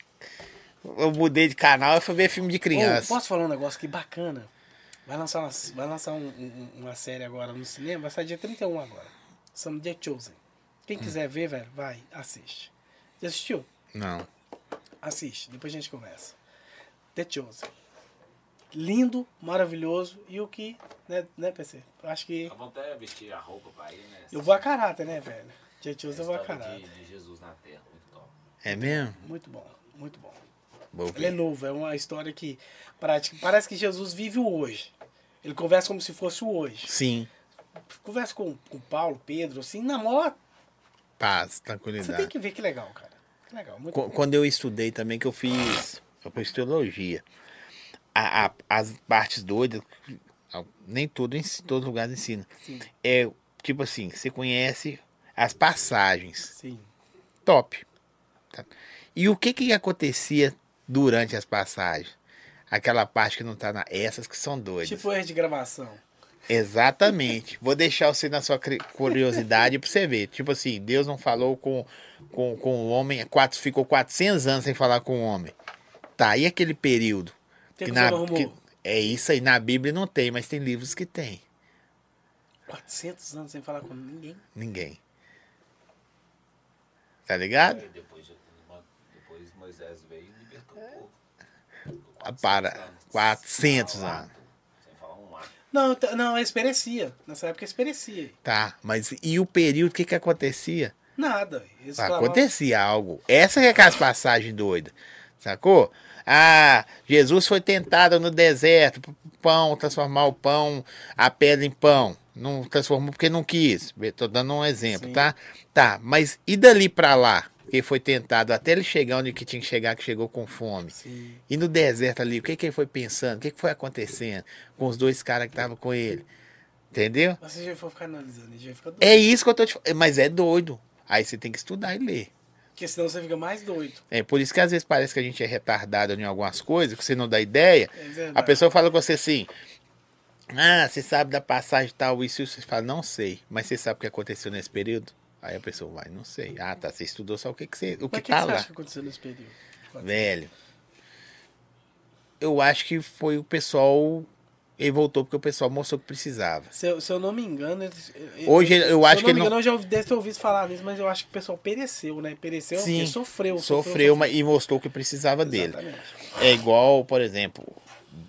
Eu mudei de canal e fui ver filme de Ô, criança. posso falar um negócio que bacana? Vai lançar, uma, vai lançar um- um- uma série agora no cinema, vai sair dia 31 agora. Some The Chosen. Quem Hum. quiser ver, velho, vai, assiste. Já assistiu? Não. Assiste, depois a gente conversa. The Chosen. Lindo, maravilhoso e o que, né, né PC? Eu Acho que Eu vou até é vestir a roupa pra ir, né? eu vou a caráter, né, velho? The Chosen eu vou a História caráter. de, de Jesus na Terra, muito top. É mesmo? Muito bom, muito bom. Vou Ele é ver. novo, é uma história que prática- parece que Jesus vive o hoje. Ele conversa como se fosse o hoje. Sim. conversa com, com Paulo, Pedro, assim, na moral, Paz, você tranquilidade. tem que ver que legal, cara. Que legal, muito Qu- Quando eu estudei também, que eu fiz, eu fiz teologia, a- a- as partes doidas, a- nem tudo, em todo lugar ensina. Sim. É tipo assim, você conhece as passagens, Sim. top. Tá? E o que que acontecia durante as passagens? Aquela parte que não tá na... Essas que são doidas. Tipo erro de gravação. Exatamente. Vou deixar você na sua cri- curiosidade pra você ver. Tipo assim, Deus não falou com, com, com o homem, quatro, ficou 400 anos sem falar com o homem. Tá, e aquele período? Que Tem que na- usar arrumou que- é isso aí, na Bíblia não tem, mas tem livros que tem. 400 anos sem falar com ninguém. Ninguém. Tá ligado? Aí depois, de- depois Moisés veio e libertou o povo. Ficou Ah, 400 Para, anos. 400 Sem falar um anos. ato, Sem falar um ato. Não, t- não, eles perecia. Nessa época eles perecia. Tá, mas e o período, o que que acontecia? Nada. Eles Ah, clamavam- Acontecia algo. Essa que é aquelas passagens doidas. Sacou? Ah, Jesus foi tentado no deserto. p- Pão, transformar o pão, a pedra em pão. Não transformou porque não quis. Be- Tô dando um exemplo, Sim. tá? Tá, mas e dali pra lá? Ele foi tentado até ele chegar onde que tinha que chegar, que chegou com fome. Sim. E no deserto ali, o que que ele foi pensando? O que que foi acontecendo com os dois caras que estavam com ele? Entendeu? Mas Você já for ficar analisando, já fica doido. É isso que eu tô te falando. Mas é doido. Aí você tem que estudar e ler. Porque senão você fica mais doido. É por isso que às vezes parece que a gente é retardado em algumas coisas, que você não dá ideia. É verdade. A pessoa fala com você assim: Ah, você sabe da passagem tal, isso, isso. Você fala, não sei, mas você sabe o que aconteceu nesse período? Aí a pessoa vai, não sei. Ah, tá, você estudou só o que, que você. O Mas que, o que, tá você lá. acha que aconteceu nesse período? Velho. Eu acho que foi o pessoal. Ele voltou porque o pessoal mostrou que precisava. Se eu, se eu não me engano, eles- eh, Hoje eu acho se que ele eu não me não- engano, eu já ouvi- deve ter ouvido falar mesmo, mas eu acho que o pessoal pereceu, né? Pereceu Sim. porque sofreu. Sofreu, mas e mostrou que precisava dele. Exatamente. É igual, por exemplo,